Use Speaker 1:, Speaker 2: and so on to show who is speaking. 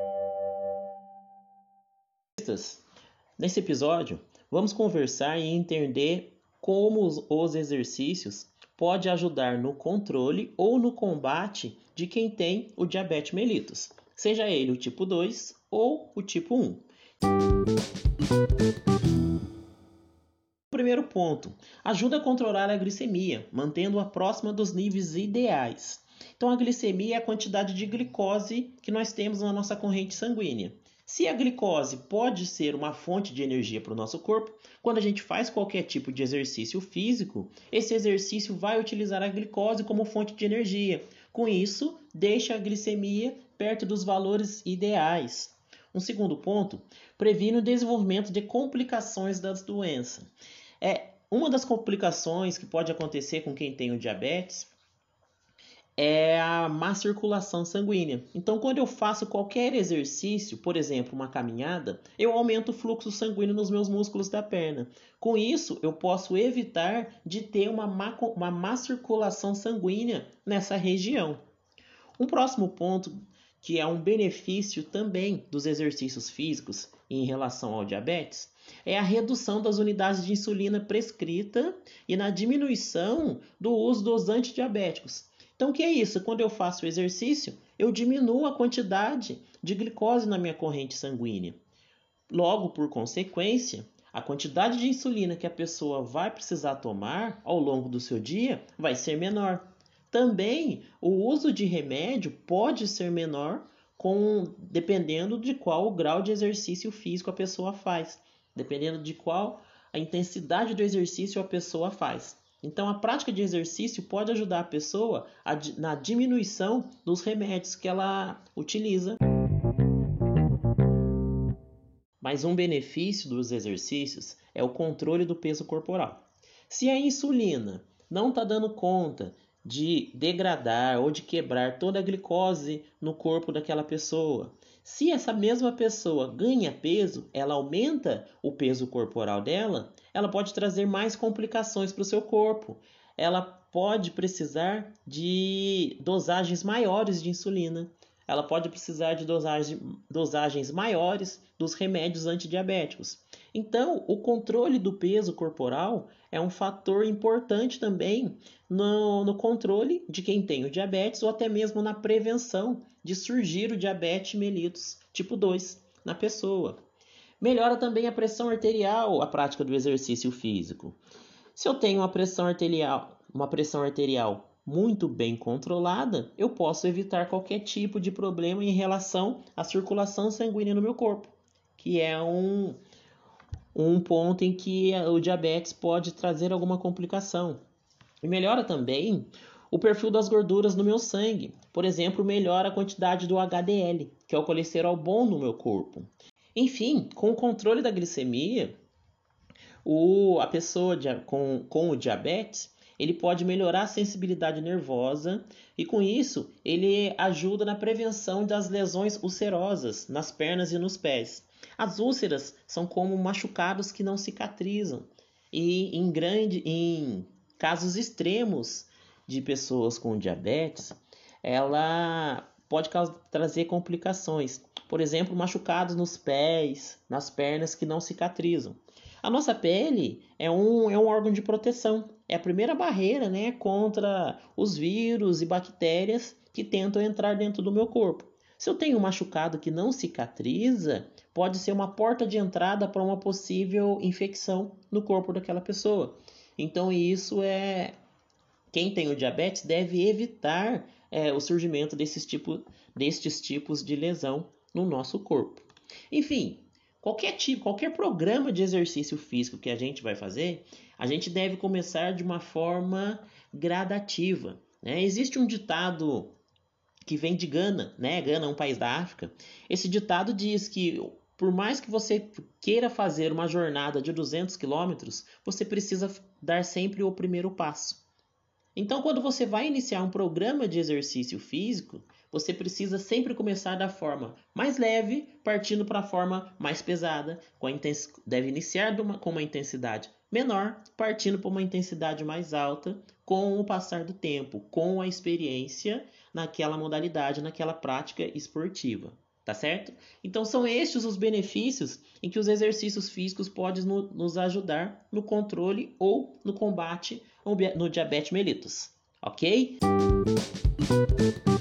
Speaker 1: Nesse episódio, vamos conversar e entender como os exercícios podem ajudar no controle ou no combate de quem tem o diabetes mellitus, seja ele o tipo 2 ou o tipo 1. Primeiro ponto: ajuda a controlar a glicemia, mantendo-a próxima dos níveis ideais. Então, a glicemia é a quantidade de glicose que nós temos na nossa corrente sanguínea. Se a glicose pode ser uma fonte de energia para o nosso corpo, quando a gente faz qualquer tipo de exercício físico, esse exercício vai utilizar a glicose como fonte de energia. Com isso, deixa a glicemia perto dos valores ideais. Um segundo ponto, previne o desenvolvimento de complicações das doenças. É, uma das complicações que pode acontecer com quem tem o diabetes é a má circulação sanguínea. Então, quando eu faço qualquer exercício, por exemplo, uma caminhada, eu aumento o fluxo sanguíneo nos meus músculos da perna. Com isso, eu posso evitar de ter uma má, uma má circulação sanguínea nessa região. Um próximo ponto, que é um benefício também dos exercícios físicos em relação ao diabetes, é a redução das unidades de insulina prescrita e na diminuição do uso dos antidiabéticos. Então, o que é isso? Quando eu faço o exercício, eu diminuo a quantidade de glicose na minha corrente sanguínea. Logo, por consequência, a quantidade de insulina que a pessoa vai precisar tomar ao longo do seu dia vai ser menor. Também o uso de remédio pode ser menor com dependendo de qual o grau de exercício físico a pessoa faz, dependendo de qual a intensidade do exercício a pessoa faz. Então, a prática de exercício pode ajudar a pessoa a, na diminuição dos remédios que ela utiliza. Mas um benefício dos exercícios é o controle do peso corporal. Se a insulina não está dando conta de degradar ou de quebrar toda a glicose no corpo daquela pessoa, se essa mesma pessoa ganha peso, ela aumenta o peso corporal dela, ela pode trazer mais complicações para o seu corpo. Ela pode precisar de dosagens maiores de insulina. Ela pode precisar de dosagem, dosagens maiores dos remédios antidiabéticos. Então, o controle do peso corporal é um fator importante também no, no controle de quem tem o diabetes ou até mesmo na prevenção de surgir o diabetes mellitus tipo 2 na pessoa. Melhora também a pressão arterial, a prática do exercício físico. Se eu tenho uma pressão arterial, uma pressão arterial muito bem controlada, eu posso evitar qualquer tipo de problema em relação à circulação sanguínea no meu corpo, que é um, um ponto em que o diabetes pode trazer alguma complicação. E melhora também o perfil das gorduras no meu sangue. Por exemplo, melhora a quantidade do HDL, que é o colesterol bom no meu corpo. Enfim, com o controle da glicemia, o, a pessoa com, com o diabetes ele pode melhorar a sensibilidade nervosa e com isso ele ajuda na prevenção das lesões ulcerosas nas pernas e nos pés. As úlceras são como machucados que não cicatrizam e em grande em casos extremos de pessoas com diabetes, ela pode trazer complicações. Por exemplo, machucados nos pés, nas pernas que não cicatrizam. A nossa pele é um, é um órgão de proteção. É a primeira barreira né, contra os vírus e bactérias que tentam entrar dentro do meu corpo. Se eu tenho um machucado que não cicatriza, pode ser uma porta de entrada para uma possível infecção no corpo daquela pessoa. Então, isso é. Quem tem o diabetes deve evitar é, o surgimento desses, tipo, destes tipos de lesão no nosso corpo. Enfim, qualquer tipo, qualquer programa de exercício físico que a gente vai fazer, a gente deve começar de uma forma gradativa. Né? Existe um ditado que vem de Gana, né? Gana é um país da África. Esse ditado diz que por mais que você queira fazer uma jornada de 200 quilômetros, você precisa dar sempre o primeiro passo. Então, quando você vai iniciar um programa de exercício físico, você precisa sempre começar da forma mais leve, partindo para a forma mais pesada. Deve iniciar com uma intensidade menor, partindo para uma intensidade mais alta, com o passar do tempo, com a experiência naquela modalidade, naquela prática esportiva. Tá certo? Então são estes os benefícios em que os exercícios físicos podem nos ajudar no controle ou no combate no diabetes mellitus. Ok?